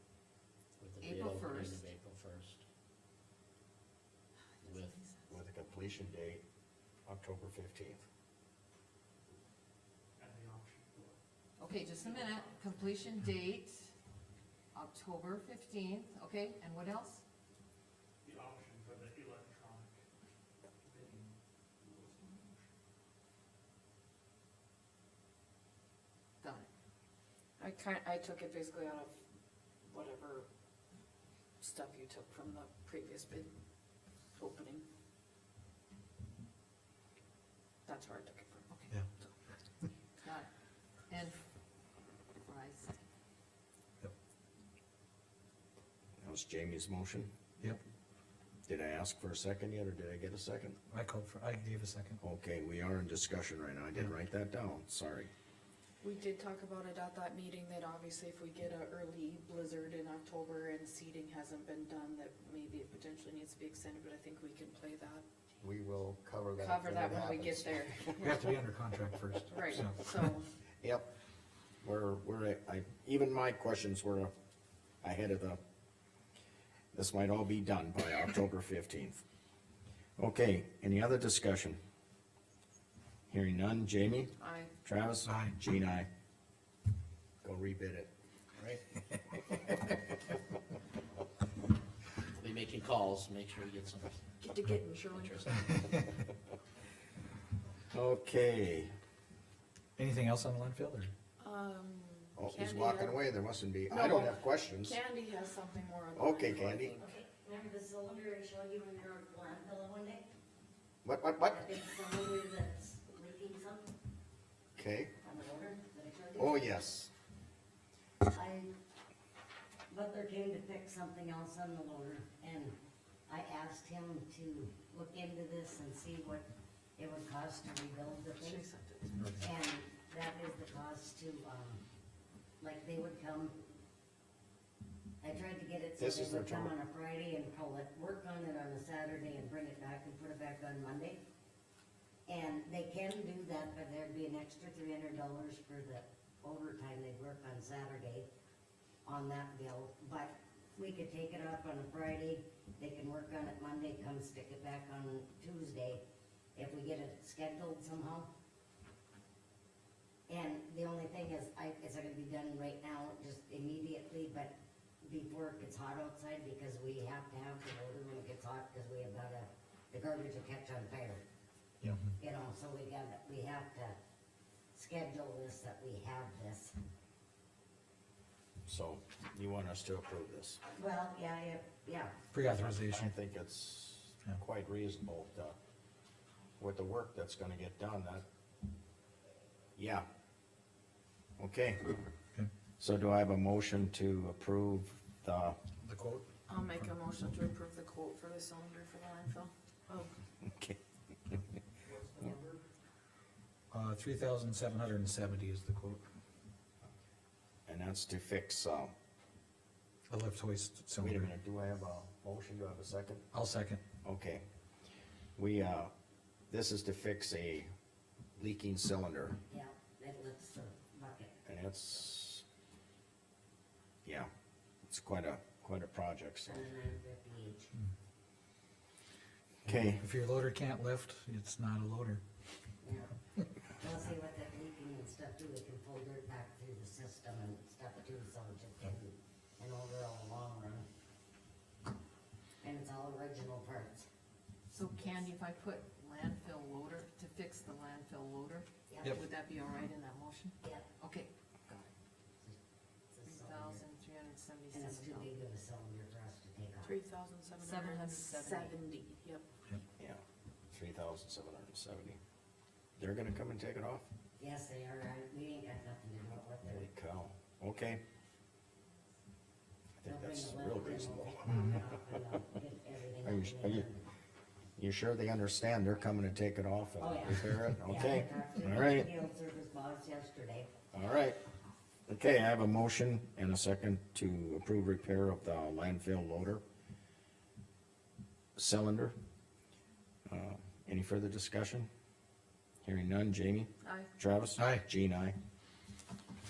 With the bid April opening of 1st. April first. With, with a completion date, October fifteenth. at the auction floor. okay, just a minute, completion date, October fifteenth, okay, and what else? The auction for the electronic bidding rules and motion. Done it. I kind, I took it basically out of whatever stuff you took from the previous bid opening. That's where I took it from. Okay. Yeah. Got it. And Fry's, That was Jamie's motion. Yep, Did I ask for a second yet, or did I get a second? I called for, I gave a second. Okay, we are in discussion right now. I didn't write that down, sorry. We did talk about it at that meeting, that obviously if we get a early blizzard in October and seeding hasn't been done, that maybe it potentially needs to be extended, but I think we can play that, We will cover that. cover that when we get happens. there. We have to be under contract first, Right, so. so, Yep. We're, we're, a- I, even my questions were ahead of the, this might all be done by October fifteenth. Okay, any other discussion? Hearing none, Jamie? I, Travis? Aye. Gene, aye. Go rebid it. Right. we making calls, make sure we get some get to getting, Shirley. interest. Okay. Anything else on the landfill or? Um. Oh, he's Candy, walking I- away, there mustn't be, I don't No. have questions. Candy has something more on. the Okay, menu, I Candy. think. Okay, remember the cylinder I showed you when you were at landfill one day? What, what, what? That big cylinder that's leaking something Okay, on the motor that I showed you? oh, yes, I, Butler came to pick something else on the loader, and I asked him to look into this and see what it would cost to rebuild the She thing. sent it. And that is the cost to, um, like, they would come, I tried to get it so This is they their would come total. on a Friday and pull it, work on it on a Saturday and bring it back and put it back on Monday. And they can do that, but there'd be an extra three hundred dollars for the overtime they'd work on Saturday on that bill, but we could take it up on a Friday, they can work on it Monday, come stick it back on Tuesday, if we get it scheduled somehow. And the only thing is, I, it's not gonna be done right now, just immediately, but before it gets hot outside, because we have to have the loader when it gets hot, cause we have got a, the garbage will catch on fire, Yeah. you know, so we gotta, we have to schedule this, that we have this. so you want us to approve this? Well, yeah, yeah, yeah, I Pre-authorization, think it's Yeah. quite reasonable to, with the work that's gonna get done, that, yeah. Okay, Okay. so do I have a motion to approve the, the quote? I'll make a motion to approve the quote for the cylinder for the landfill. Oh, okay, What's the number? Uh, three thousand seven hundred and seventy is the quote. and that's to fix, um, A lift hoist wait a cylinder. minute, do I have a motion, do I have a second? I'll second. Okay. We, uh, this is to fix a leaking cylinder, yeah, that looks the bucket. and it's, yeah, it's quite a, quite a project, so. Seventy-nine fifty each. Okay, If your loader can't lift, it's not a loader. Yeah, we'll see what that leaking and stuff do, it can pull dirt back through the system and stuff too, so it just can, an overall long run. And it's all original parts. so Candy, if I put landfill loader, to fix the landfill loader, Yep. would that be all right in that motion? Yep. Okay, got it, three It's a cylinder. thousand three hundred seventy-seven And it's too dollars. big of a cylinder for us to take off. Three thousand seven hundred and seventy, yep. yeah, three thousand seven hundred and seventy. They're gonna come and take it off? Yes, they are, I, we ain't got nothing to do with Holy it. cow, okay. I think that's real reasonable. Are you- are you- You sure they understand they're coming to take it off Oh, and yeah. repair it? Okay, all Yeah, I right. talked to the field service boss yesterday. All right. Okay, I have a motion and a second to approve repair of the landfill loader cylinder. Uh, Any further discussion? Hearing none, Jamie? Aye. Travis? Aye. Gene, aye.